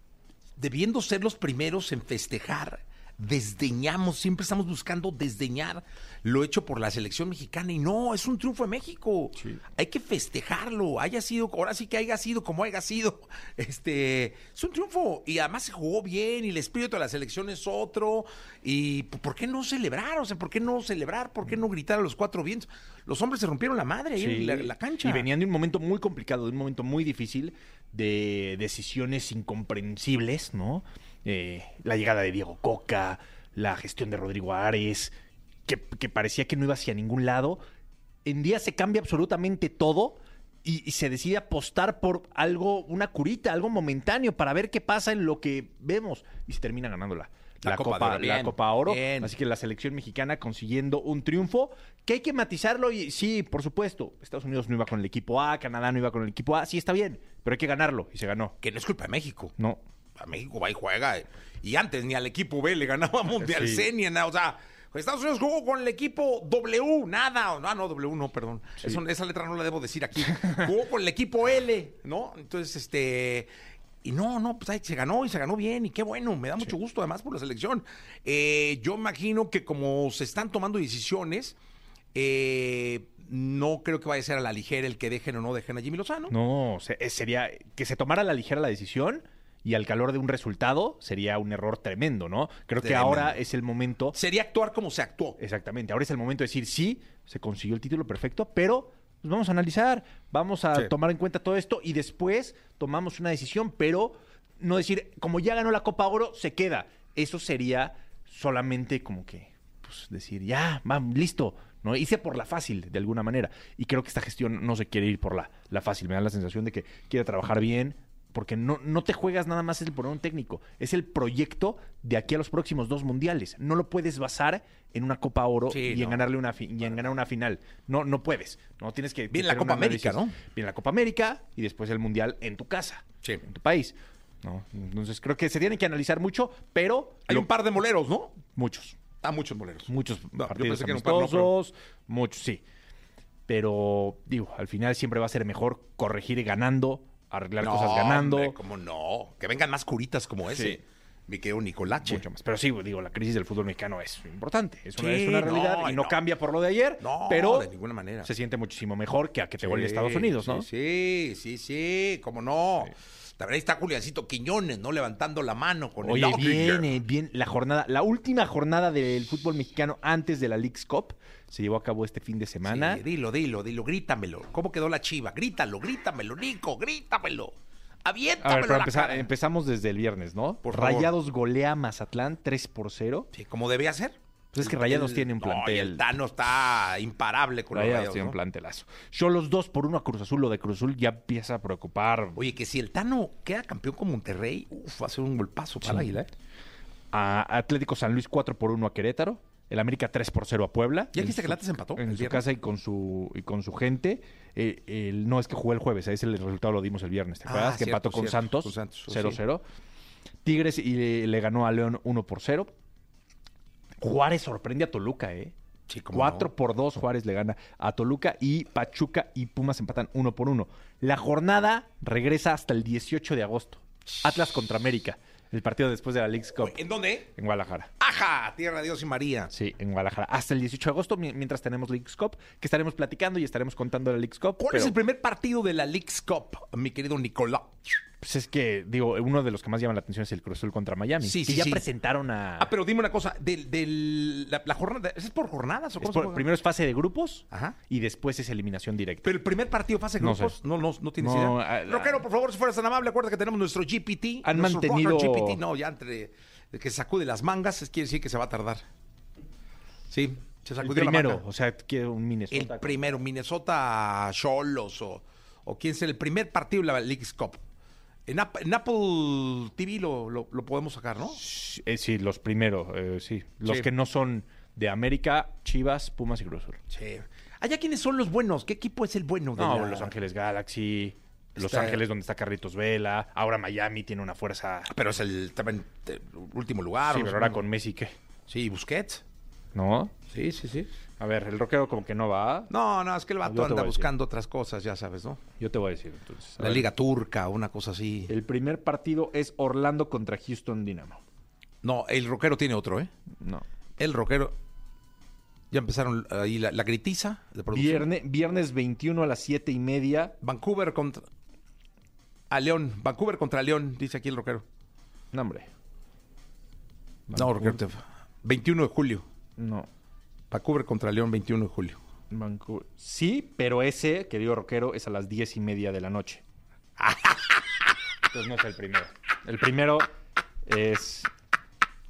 debiendo ser los primeros en festejar, desdeñamos, siempre estamos buscando desdeñar lo hecho por la selección mexicana. Y no, es un triunfo de México. Hay que festejarlo, haya sido, ahora sí que haya sido como haya sido. Este, es un triunfo. Y además se jugó bien y el espíritu de la selección es otro. ¿Y p- por qué no celebrar? O sea, ¿por qué no celebrar? ¿Por qué no gritar a los cuatro vientos? Los hombres se rompieron la madre ahí Sí. en la, la cancha. Y venían de un momento muy complicado, de un momento muy difícil, de decisiones incomprensibles, ¿no? Eh, la llegada de Diego Coca, la gestión de Rodrigo Ares, que, que parecía que no iba hacia ningún lado. En día se cambia absolutamente todo y, y se decide apostar por algo, una curita, algo momentáneo, para ver qué pasa en lo que vemos. Y se termina ganándola. La Copa de Oro, la bien, Copa Oro. bien. Así que la selección mexicana consiguiendo un triunfo que hay que matizarlo y sí, por supuesto, Estados Unidos no iba con el equipo A, Canadá no iba con el equipo A, sí está bien, pero hay que ganarlo y se ganó. Que no es culpa de México. No. a México va y juega. eh. Y antes ni al equipo B le ganaba Mundial Sí. C, ni a nada. O sea, Estados Unidos jugó con el equipo W, nada. o- Ah, no, W no, perdón. Eso- esa letra no la debo decir aquí. jugó con el equipo L, ¿no? Entonces, este. Y no, no, pues ahí se ganó y se ganó bien y qué bueno, me da mucho gusto además por la selección. Eh, yo imagino que como se están tomando decisiones, eh, no creo que vaya a ser a la ligera el que dejen o no dejen a Jimmy Lozano. No, se- eh, sería que se tomara a la ligera la decisión y al calor de un resultado sería un error tremendo, ¿no? Creo que Tremendo. ahora es el momento. Sería actuar como se actuó. Exactamente, ahora es el momento de decir sí, se consiguió el título perfecto, pero pues, vamos a analizar, vamos a Sí. tomar en cuenta todo esto y después tomamos una decisión, pero no decir, como ya ganó la Copa Oro, se queda. Eso sería solamente como que, pues decir, ya, vamos, listo. ¿no? Hice por la fácil, de alguna manera. Y creo que esta gestión no se quiere ir por la, la fácil. Me da la sensación de que quiere trabajar bien, porque no, no te juegas nada más el poner un técnico. Es el proyecto de aquí a los próximos dos mundiales. No lo puedes basar en una Copa Oro Sí, y en no. ganarle una fi- y en ganar una final. No, no puedes. No tienes que. Bien la tener Copa un análisis. América, ¿no? Bien la Copa América y después el mundial en tu casa. Sí. En tu país. ¿no? Entonces creo que se tiene que analizar mucho, pero Hay lo- un par de moleros, ¿no? muchos. Ah, muchos moleros. Muchos No, yo partidos pensé que era un par, no, amistosos, muchos, sí. Pero, digo, al final siempre va a ser mejor corregir ganando, arreglar No, cosas ganando. hombre, ¿Cómo no? Que vengan más curitas como ese. Sí. Mi querido Nicolache. mucho más. Pero sí, digo, la crisis del fútbol mexicano es importante, es una, Sí, es una realidad no, y no, no. cambia por lo de ayer, No, pero de ninguna manera. se siente muchísimo mejor que a que te Sí, vuelve Estados Unidos, ¿no? Sí, sí, sí, sí, cómo no. También ahí está Juliancito Quiñones, ¿no? Levantando la mano con el Oye, Outlier. bien, eh, bien. La jornada, la última jornada del fútbol mexicano antes de la League's Cup se llevó a cabo este fin de semana. Sí, dilo, dilo, dilo, grítamelo. ¿Cómo quedó la chiva? Grítalo, grítamelo, Nico, grítamelo. A ver, Aviéntamelo. pero a la empeza- cara. empezamos desde el viernes, ¿no? Por favor. Rayados golea a Mazatlán 3 por 0. Sí, como debía ser. Pues Pues es que Rayados tiene un No, y plantel. el Tano está imparable con los Rayados Rayados, tiene ¿no? un plantelazo. Yo los dos por uno a Cruz Azul, lo de Cruz Azul ya empieza a preocupar Oye, que si el Tano queda campeón con Monterrey, uf, va a ser un golpazo para el Águila. ¿eh? a Atlético San Luis 4 por 1 a Querétaro, el América 3 por 0 a Puebla. ¿Ya En dijiste que su- Atlas empató el En su viernes? casa y con su y con su gente. Eh, el- no es que jugué el jueves, ese el resultado lo dimos el viernes, ¿te Ah, acuerdas? que cierto, empató con cierto, Santos con Santos, pues, sí. 0-0. Tigres y le, le ganó a León 1 por 0. Juárez sorprende a Toluca, ¿eh? Sí, cómo 4 no. por 2 Juárez le gana a Toluca y Pachuca y Pumas empatan 1 por 1. La jornada regresa hasta el 18 de agosto. Atlas contra América, el partido después de la League's Cup ¿En dónde? en Guadalajara. ¡Aja! Tierra de Dios y María. Sí, en Guadalajara. Hasta el 18 de agosto, mi- mientras tenemos League's Cup, que estaremos platicando y estaremos contando la League's Cup. ¿Cuál pero, es el primer partido de la League's Cup, mi querido Nicolás? Pues es que, digo, uno de los que más llama la atención es el Cruz Azul contra Miami. Sí, que sí, ya sí. presentaron a... Ah, pero dime una cosa, del, del- la, la jornada, ¿es por jornadas o es cómo por- se juega? primero es fase de grupos Ajá. y después es eliminación directa. Pero el primer partido fase de No sé. grupos, no, no, no tienes No, idea. ah, Rockero, por favor, si fueras tan amable, acuérdate que tenemos nuestro GPT. Han nuestro mantenido- Rocker GPT, no, ya entre de que sacude las mangas, es- quiere decir que se va a tardar. Sí, se El sacudió la primero, manga. o sea, quiero un Minnesota. El primero, Minnesota Cholos o, o quién sea, el primer partido de la League's Cup. En, App- en Apple TV lo, lo- lo podemos sacar, ¿no? Eh, sí, los primeros, eh, sí. Los Sí. que no son de América, Chivas, Pumas y Cruz Azul. Sí. Allá, ¿quiénes son los buenos? ¿Qué equipo es el bueno? de No, la- Los Ángeles Galaxy, Los Está- Ángeles donde está Carritos Vela, ahora Miami tiene una fuerza... Pero es el también, eh, último lugar. sí, no sé pero ahora cómo. con Messi, ¿qué? Sí, Busquets. ¿No? Sí, sí, sí. A ver, el rockero como que no va. No, no, es que el Yo vato te voy anda a decir. buscando otras cosas, ya sabes, ¿no? Yo te voy a decir entonces. A La ver, Liga Turca, una cosa así. El primer partido es Orlando contra Houston Dynamo. No, el rockero tiene otro, ¿eh? No. El rockero. Ya empezaron ahí la, la gritiza de producción. Vierne- viernes 21 a las 7 y media. Vancouver contra. A León. Vancouver contra León, dice aquí el rockero. No, hombre. No, rockero. te- 21 de julio. No. Vancouver contra León, 21 de julio. Vancouver. Sí, pero ese, querido rockero, es a las 10 y media de la noche. Entonces no es el primero. El primero es